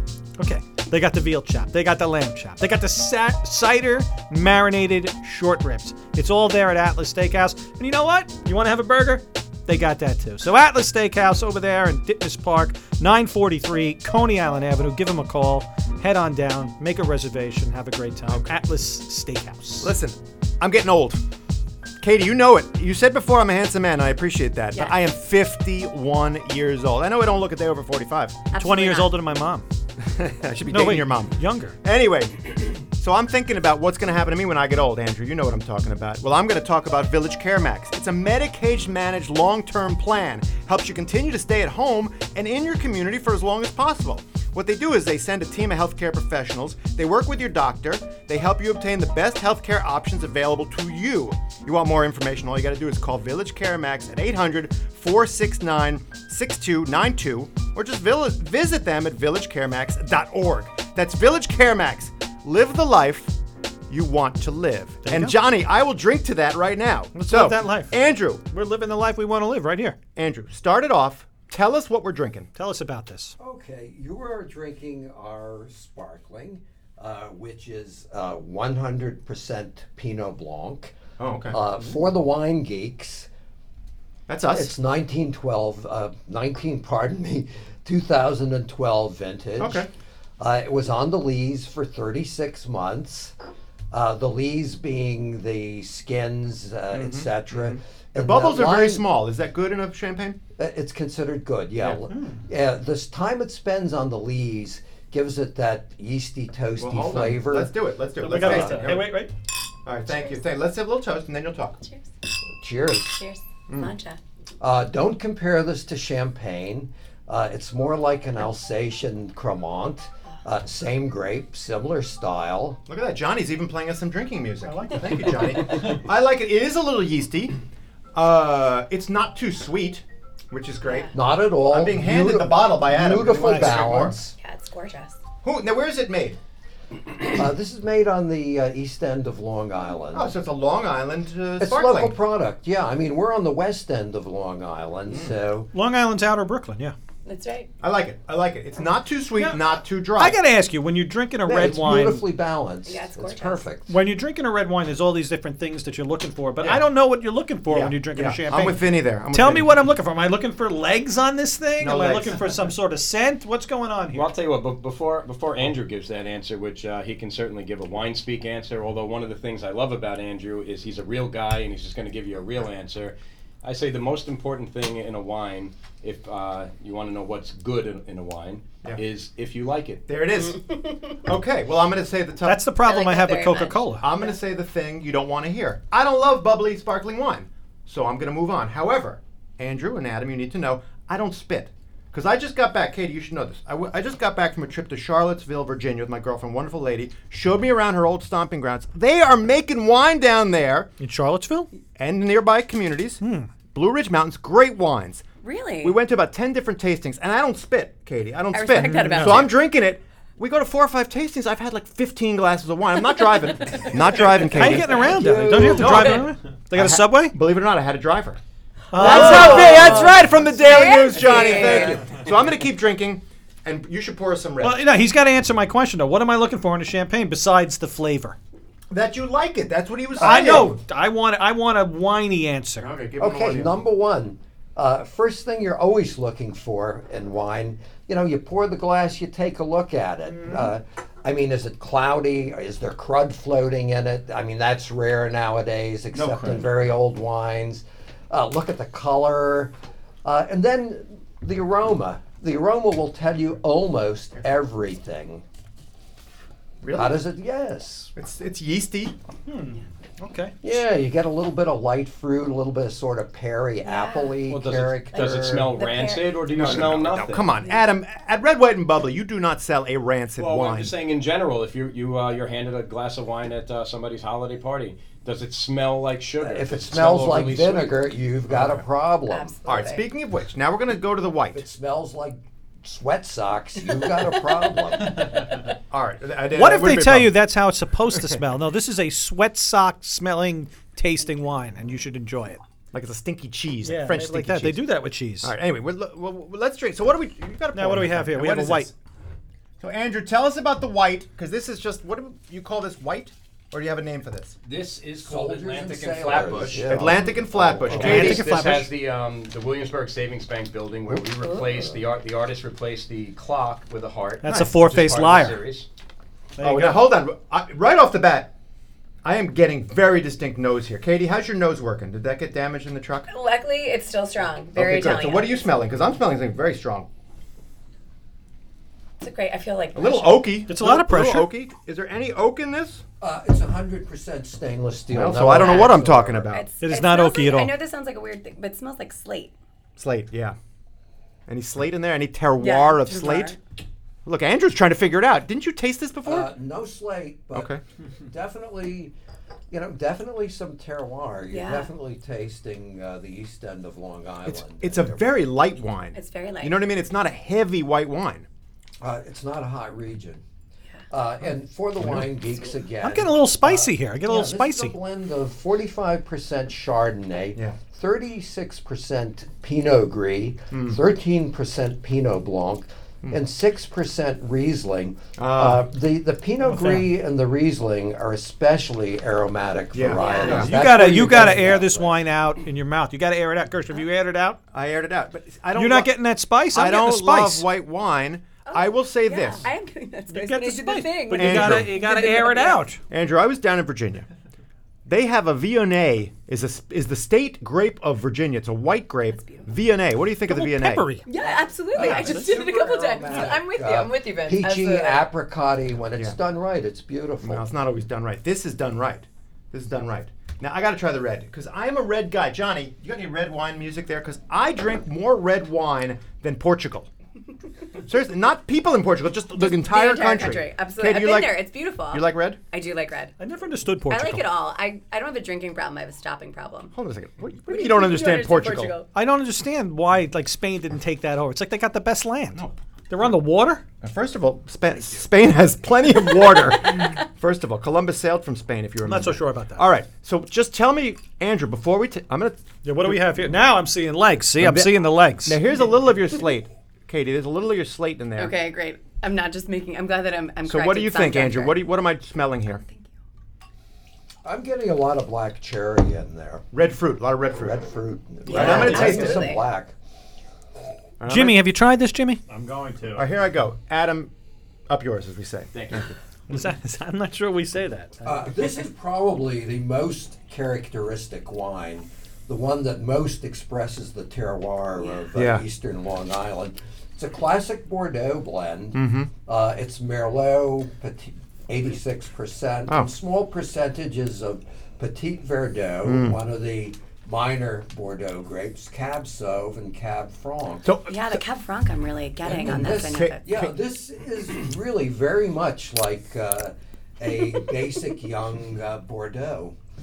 Okay. They got the veal chop. They got the lamb chop. They got the sa- cider marinated short ribs. It's all there at Atlas Steakhouse. And you know what? You want to have a burger? They got that too. So Atlas Steakhouse over there in Ditmas Park, 943 Coney Island Avenue. Give them a call. Head on down. Make a reservation. Have a great time. Atlas Steakhouse. Listen, I'm getting old. Katie, you know it. You said before I'm a handsome man. I appreciate that. But Yeah. I am 51 years old. I know I don't look a day over 45. Absolutely 20 years not. older than my mom. I should be No, dating wait, your mom. Younger. Anyway, so I'm thinking about what's going to happen to me when I get old, Andrew. You know what I'm talking about. Well, I'm going to talk about Village Care Max. It's a Medicaid managed long term plan, helps you continue to stay at home and in your community for as long as possible. What they do is they send a team of healthcare professionals, they work with your doctor, they help you obtain the best healthcare options available to you. You want more information, all you got to do is call Village Care Max at 800 469 6292 or just vil- visit them at villagecaremax.org. That's Village Care Max. Live the life you want to live. you And go. Johnny, I will drink to that right now. Let's so, live that life. Andrew, We're living the life we want to live right here. Andrew, start it off. Tell us what we're drinking. Tell us about this. Okay, you are drinking our sparkling, uh, which is uh, 100% Pinot Blanc. Oh, okay. Uh, for the wine geeks, That's us. it's 1912, uh, 19, pardon me, 2012 vintage. Okay. Uh, it was on the lees for 36 months. Uh, the lees being the skins, uh, etc. The Mm-hmm. Bubbles are very small. Is that good enough champagne? uh, It's considered good, yeah. L- Hmm. Yeah, this time it spends on the lees gives it that yeasty, toasty hold on. flavor. Let's do it. Let's do it. Let's gotta taste taste it. Here Hey, we- wait, wait. All right, thank you. Thank- Let's have a little toast and then you'll talk. Cheers. Cheers. Cheers. Mm. Matcha. Uh, don't compare this to champagne. Uh, it's more like an Alsatian Cremant. Uh, same grape, similar style. Look at that. Johnny's even playing us some drinking music. I like it. Thank you, Johnny. I like it. It is a little yeasty. Uh, it's not too sweet, which is great. Not at all. I'm being handed Beauti- the bottle by Adam. Beautiful Really nice. balance. Yeah, it's gorgeous. Who? Now, where is it made? Uh, this is made on the uh, east end of Long Island. Oh, so it's a Long Island uh, it's sparkling. local product. Yeah, I mean we're on the west end of Long Island, Mm. so Long Island's outer Brooklyn, yeah. That's right. I like it. I like it. It's not too sweet, Yeah. not too dry. I got to ask you, when you're drinking a Yeah, red it's wine, beautifully balanced. Yeah, it's gorgeous. perfect. when you're drinking a red wine, there's all these different things that you're looking for, but Yeah. I don't know what you're looking for Yeah, when you're drinking yeah. a champagne. I'm with Vinny there. I'm with Tell Vinny. me what I'm looking for. Am I looking for legs on this thing? No Am I legs. looking for some sort of scent? What's going on here? Well, I'll tell you what. But before before Andrew gives that answer, which uh, he can certainly give a wine speak answer. Although one of the things I love about Andrew is he's a real guy and he's just going to give you a real answer. I say the most important thing in a wine, if uh, you want to know what's good in, in a wine, Yeah. is if you like it. There it is. okay. Well, I'm going to say the top. That's the problem I, I like have that with very much. Coca Cola. I'm going to say the thing you don't want to hear. I don't love bubbly sparkling wine, so I'm going to move on. However, Andrew and Adam, you need to know I don't spit. Because I just got back, Katie, you should know this. I, w- I just got back from a trip to Charlottesville, Virginia with my girlfriend, wonderful lady, showed me around her old stomping grounds. They are making wine down there In Charlottesville? and nearby communities. Hmm. Blue Ridge Mountains, great wines. Really? We went to about 10 different tastings, and I don't spit, Katie. I don't I spit. respect that about so you. I'm drinking it. We go to four or five tastings. I've had like 15 glasses of wine. I'm not driving. not driving, Katie. How are you getting around down there? Don't you have to No, drive I- around? Oh. They got a subway? Believe it or not, I had a driver. That's how big. That's right from the Daily News, Johnny. Thank you. So I'm going to keep drinking, and you should pour us some red. Well, no, he's got to answer my question, though. What am I looking for in a champagne besides the flavor? that you like it. That's what he was saying. I know. I want, I want a whiny answer. Okay, give him Okay, an number one, uh, first thing you're always looking for in wine, you know, you pour the glass, you take a look at it. Uh, I mean, is it cloudy? Is there crud floating in it? I mean, that's rare nowadays, except in very old wines. Uh, look at the color, uh, and then the aroma. The aroma will tell you almost everything. Really? How does it? Yes. It's it's yeasty. Okay. Yeah, you get a little bit of light fruit, a little bit of sort of Perry appley Well, does it, character. does it smell The pear- rancid or do you smell nothing? No, come on, Adam. At Red, White, and Bubbly, you do not sell a rancid Well, I'm wine. just saying in general, if you you uh, you're handed a glass of wine at uh, somebody's holiday party, does it smell like sugar? If it Does smell smells like overly sweet? vinegar, you've got a problem. Absolutely. All right. Speaking of which, now we're going to go to the If it white. smells like sweat socks, you've got a problem. All right. I- I- What I if wouldn't they be a tell you problem. that's how it's supposed to smell? No, this is a sweat sock smelling, tasting wine, and you should enjoy it. like it's a stinky cheese, like French maybe stinky like that. cheese? They do that with cheese. All right. Anyway, we're, lo- well, well, let's drink. So what do we? You got Now, what do we have here? We have a white. So Andrew, tell us about the white because this is just what do you call this white, or do you have a name for this? This is called Soldiers and Atlantic and, sailors, Flatbush. yeah. Atlantic and Flatbush. And Oh, Atlantic Katie, this, and this Flatbush. has the um, the Williamsburg Savings Bank building where we replaced the art. The artist replaced the clock with a heart. That's a which is four-faced part of the liar. series. you Oh, go. now hold on. I, right off the bat, I am getting very distinct nose here. Katie, how's your nose working? Did that get damaged in the truck? Luckily, it's still strong. okay, Very good. Italian. So what are you smelling? Because I'm smelling something very strong. It's a great. I feel like A little oaky. It's a lot of Little- little pressure. oaky. Is there any oak in this? uh, it's 100% stainless steel. No, no so I don't know what I'm whatsoever. talking about. It's- It is not smells oaky like- at all. I know this sounds like a weird thing, but it smells like slate. Slate, yeah. Any slate in there? Any terroir Yeah, of terroir. slate? Look, Andrew's trying to figure it out. Didn't you taste this before? Uh, no slate, but Okay. definitely, you know, definitely some terroir. You're Yeah. definitely tasting uh, the east end of Long Island. it's it's a very light wine. It's very light. You know what I mean? It's not a heavy white wine. uh, it's not a hot region. Uh, and for the wine geeks again, I'm getting a little spicy here. I get a yeah, little this spicy. Is a blend of 45% Chardonnay, Yeah. 36% Pinot Gris, Hmm. 13% Pinot Blanc, and 6% Riesling. Ah. Uh, the, the Pinot Gris and the Riesling are especially aromatic Yeah. varieties. Yeah. You That's You where gotta you gotta get air that this from. wine out in your mouth. You gotta air it out, Gersh. Have you aired it out? I aired it out, but I don't. You're not lo- getting that spice. I'm I getting don't the spice. love white wine. I will say this, Oh, I am doing that. You Space, got but the I did the spice, thing. but you gotta you gotta air it out. Andrew. I was down in Virginia. They have a Viognier. Is a, s- is the state grape of Virginia? It's a white grape. Viognier. What do you think of the Viognier? Peppery. Yeah, absolutely. I just did it a Super couple times. aromatic, I'm with you. uh, I'm with you, Ben. Peachy, Absolutely. apricotty. When it's Yeah. done right, it's beautiful. No, it's not always done right. This is done right. This is done right. Now I got to try the red because I am a red guy. Johnny, you got any red wine music there? Because I drink more red wine than Portugal. Seriously, not people in Portugal, just, the The entire, entire country. Absolutely. Kate, I've you been like, there. It's beautiful. You like red? I do like red. I never understood I Portugal. like it all. I, I don't have a drinking problem. I have a stopping problem. Hold on a second. What, what do you mean you don't understand Portugal? I don't understand why like Spain didn't take that over. It's like they got the best land. They're on the water. Now, First of all, Spain, Spain has plenty of water. First of all, Columbus sailed from Spain. If you remember, not so sure about that. All right, so just tell me, Andrew, before we, t- I'm gonna Yeah, what do we have here? Now I'm seeing legs. See, I'm bit- seeing the legs. Now here's a little of your slate, Katie. There's a little of your slate in there. Okay, great. I'm not just making. I'm glad that I'm. I'm So what do you think, Andrew? What do you, what am I smelling here? I'm getting a lot of black cherry in there. Red fruit. A lot of red fruit. Red fruit. And I'm gonna taste it. Some black. Jimmy, have you tried this, Jimmy? I'm going to. All right, here I go. Adam, up yours, as we say. Thank you. Is that, is, I'm not sure we say that. Uh, this is probably the most characteristic wine, the one that most expresses the terroir of uh, Yeah. Eastern Long Island. It's a classic Bordeaux blend. Mm-hmm. Uh, it's Merlot, petit, 86%, Oh. and small percentages of Petit Verdot, Mm. one of the minor Bordeaux grapes, Cab Sauv and Cab Franc. So Yeah, the Cab Franc. I'm really getting on this. I know Okay. that. Yeah, this is really very much like uh, a basic young uh, Bordeaux.